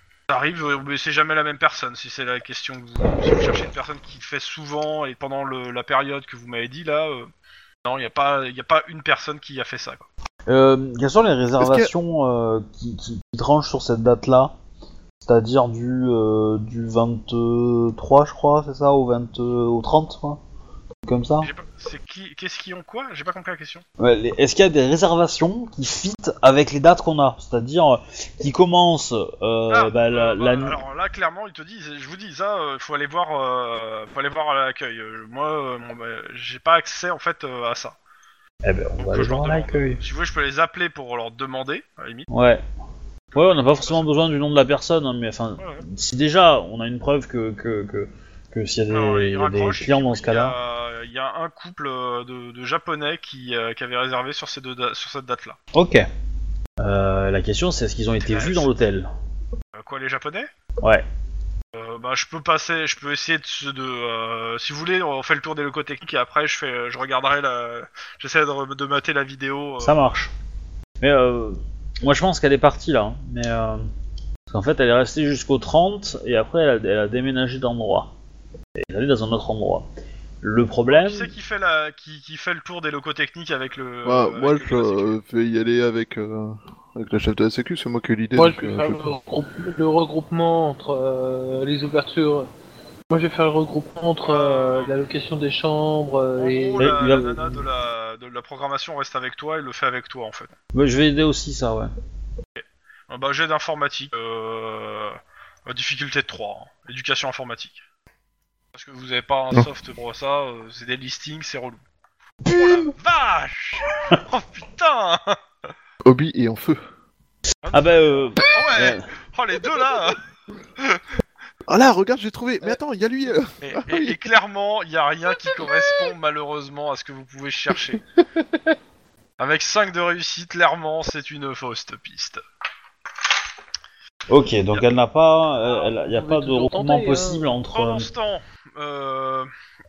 Ça arrive, euh, mais c'est jamais la même personne. Si c'est la question que vous, si vous cherchez une personne qui le fait souvent et pendant le- la période que vous m'avez dit là, euh, non, il n'y a pas, il y a pas une personne qui a fait ça. Quoi. Euh, quelles sont les réservations euh, qui, qui, qui tranchent sur cette date-là C'est-à-dire du, euh, du 23, je crois, c'est ça Au, 20, au 30, quoi Comme ça J'ai pas- C'est qui, qu'est-ce qui ont quoi J'ai pas compris la question. Ouais, les- Est-ce qu'il y a des réservations qui fit avec les dates qu'on a C'est-à-dire euh, qui commencent euh, Ah, bah, la, Euh, la bah, nuit. Alors là, clairement, il te dit, je vous dis ça, il faut aller voir, euh, faut aller voir à l'accueil. Euh, Moi, euh, bon, bah, j'ai pas accès en fait euh, à ça. Eh ben, on Donc, va je aller leur voir demande. l'accueil. Si vous voulez, je peux les appeler pour leur demander, à la limite. Ouais. Ouais, on n'a pas forcément besoin du nom de la personne, hein, mais enfin, Ouais, ouais. si déjà on a une preuve que, que, que, que s'il y a des, Alors, il y a des raccroche, clients et dans puis, ce cas-là. Il y a- il y, a un couple euh, de, de japonais qui, euh, qui avait réservé sur, ces deux da- sur cette date-là. Ok. Euh, la question c'est est-ce qu'ils ont été vus dans l'hôtel Euh, quoi, les japonais Ouais. Euh, bah, je peux passer, je peux essayer de, se- de euh, si vous voulez, on fait le tour des locaux techniques et après je fais, je regarderai la, j'essaie de, re- de mater la vidéo. euh. Ça marche. Mais euh, moi je pense qu'elle est partie là. hein. Mais euh, parce qu'en fait elle est restée jusqu'au 30 et après elle a, elle a déménagé d'endroit. Elle est allée dans un autre endroit. Le problème. Qui c'est qui fait la, qui, qui fait le tour des locaux techniques avec le. Bah, euh, moi, avec je le classique euh, vais y aller avec, euh, avec la chef de la sécu, c'est moi qui ai l'idée. Moi, je donc, vais euh, faire je- le, regroupe- le regroupement entre euh, les ouvertures. Moi, je vais faire le regroupement entre euh, la location des chambres euh, En et. gros, Mais la, il a- la nana de la, de la programmation reste avec toi et le fait avec toi en fait. Ouais, je vais aider aussi ça, ouais. Euh, Bah, j'ai d'informatique. Euh, euh, difficulté de 3, hein. éducation informatique. Parce que vous avez pas un Non. soft pour ça, euh, c'est des listings, c'est relou. Oh la vache Oh putain Obi est en feu. Ah bah euh, Ah ouais ouais. Oh les deux là Ah là, regarde, j'ai trouvé. Mais attends, il y a lui. euh. et, et- et clairement, il n'y a rien qui correspond malheureusement à ce que vous pouvez chercher. Avec 5 de réussite, clairement, c'est une fausse piste. Ok, donc elle n'a pas, il n'y a On pas est de toujours regroupement tenté, hein. possible entre. Pendant ce temps, euh,